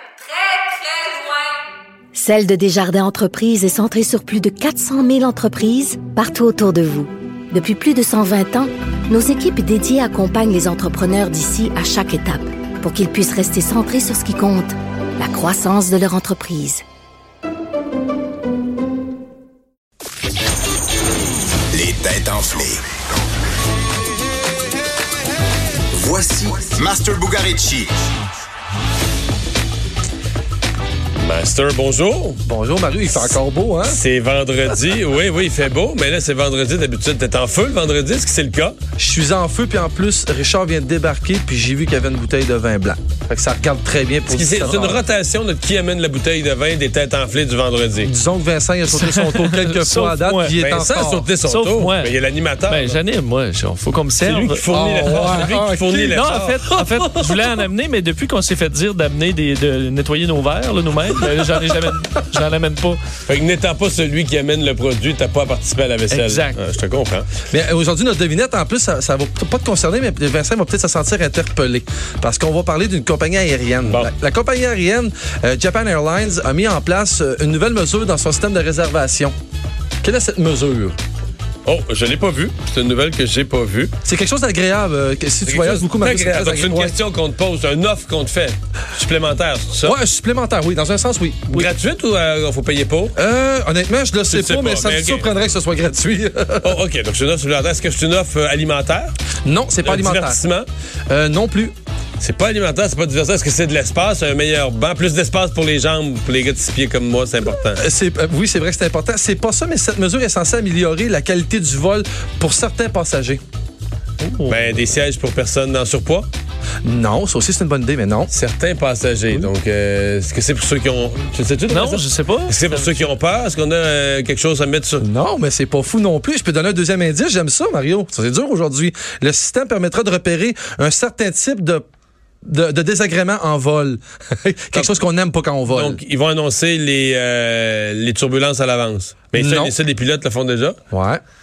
très, très loin. Celle de Desjardins Entreprises est centrée sur plus de 400 000 entreprises partout autour de vous. Depuis plus de 120 ans, nos équipes dédiées accompagnent les entrepreneurs d'ici à chaque étape pour qu'ils puissent rester centrés sur ce qui compte, la croissance de leur entreprise. Les têtes enflées. Voici Master Bugarici. Master, bonjour. Bonjour Marie, il fait encore beau, hein? C'est vendredi. Oui, oui, il fait beau, mais là, c'est vendredi. D'habitude, t'es en feu le vendredi, est-ce que c'est le cas? Je suis en feu, puis en plus, Richard vient de débarquer, puis j'ai vu qu'il y avait une bouteille de vin blanc. Fait que ça regarde très bien pour Parce que C'est c'est une rote. rotation de qui amène la bouteille de vin des têtes enflées du vendredi. Ben, Disons que Vincent il a sauté son tour quelques Sauf fois à date, moi. puis il est en Vincent a retard. sauté son Sauf tour. moi. Mais il y a l'animateur. Ben, là. j'anime, moi. Il faut qu'on me c'est serve. Ah. lui qui fournit Oh, l'effort. C'est lui ouais, qui fournit ok. l'effort. non, en fait, en fait, je voulais en amener, mais depuis qu'on s'est fait dire d'amener des, de nettoyer nos verres, là, nous-mêmes, ben là, j'en ai jamais, j'en amène pas. Fait que n'étant pas celui qui amène le produit, t'as pas à participer à la vaisselle. Exact. Ah, je te comprends. Mais aujourd'hui, notre devinette, en plus, ça, ça va peut-être pas te concerner, mais Vincent va peut-être se sentir interpellé. Parce qu'on va parler d'une compagnie aérienne. Bon. La, la compagnie aérienne, euh, Japan Airlines, a mis en place euh, une nouvelle mesure dans son système de réservation. Quelle est cette mesure? Oh, je l'ai pas vu. C'est une nouvelle que j'ai pas vue. C'est quelque chose d'agréable. euh, que si tu C'est voyages quelque beaucoup, chose Marie, c'est d'agréable. très Donc, c'est une agréable. question qu'on te pose, une offre qu'on te fait supplémentaire, c'est ça? Ouais, ouais, supplémentaire, oui. Dans un sens, oui. Oui. Gratuite ou euh, faut payer pour? Euh, honnêtement, je le sais le sais pas, mais pas, ça mais me ok. surprendrait que ce soit gratuit. Oh, OK. Donc, c'est une offre supplémentaire. Est-ce que c'est une offre euh, alimentaire? non, c'est pas Un alimentaire. Divertissement? Euh, non plus. C'est pas alimentaire, c'est pas divertissant. Est-ce que c'est de l'espace, un meilleur banc, plus d'espace pour les jambes, pour les gars de six pieds comme moi, c'est important. Euh, C'est, euh, oui, c'est vrai que c'est important. C'est pas ça, mais cette mesure est censée améliorer la qualité du vol pour certains passagers. Oh. Ben, des sièges pour personnes en surpoids? Non, ça aussi, c'est une bonne idée, mais non. Certains passagers. Donc, euh, est-ce que c'est pour ceux qui ont. Tu sais-tu, toi, Non, ça? je sais pas. Est-ce que c'est pour ceux qui ont peur? Est-ce qu'on a euh, quelque chose à mettre sur. Non, mais c'est pas fou non plus. Je peux donner un deuxième indice. J'aime ça, Mario. Ça, C'est dur aujourd'hui. Le système permettra de repérer un certain type de, de, de désagrément en vol. Quelque chose qu'on n'aime pas quand on vole. Donc, ils vont annoncer les, euh, les turbulences à l'avance. Mais ça, Non. ça, les pilotes le font déjà. ouais.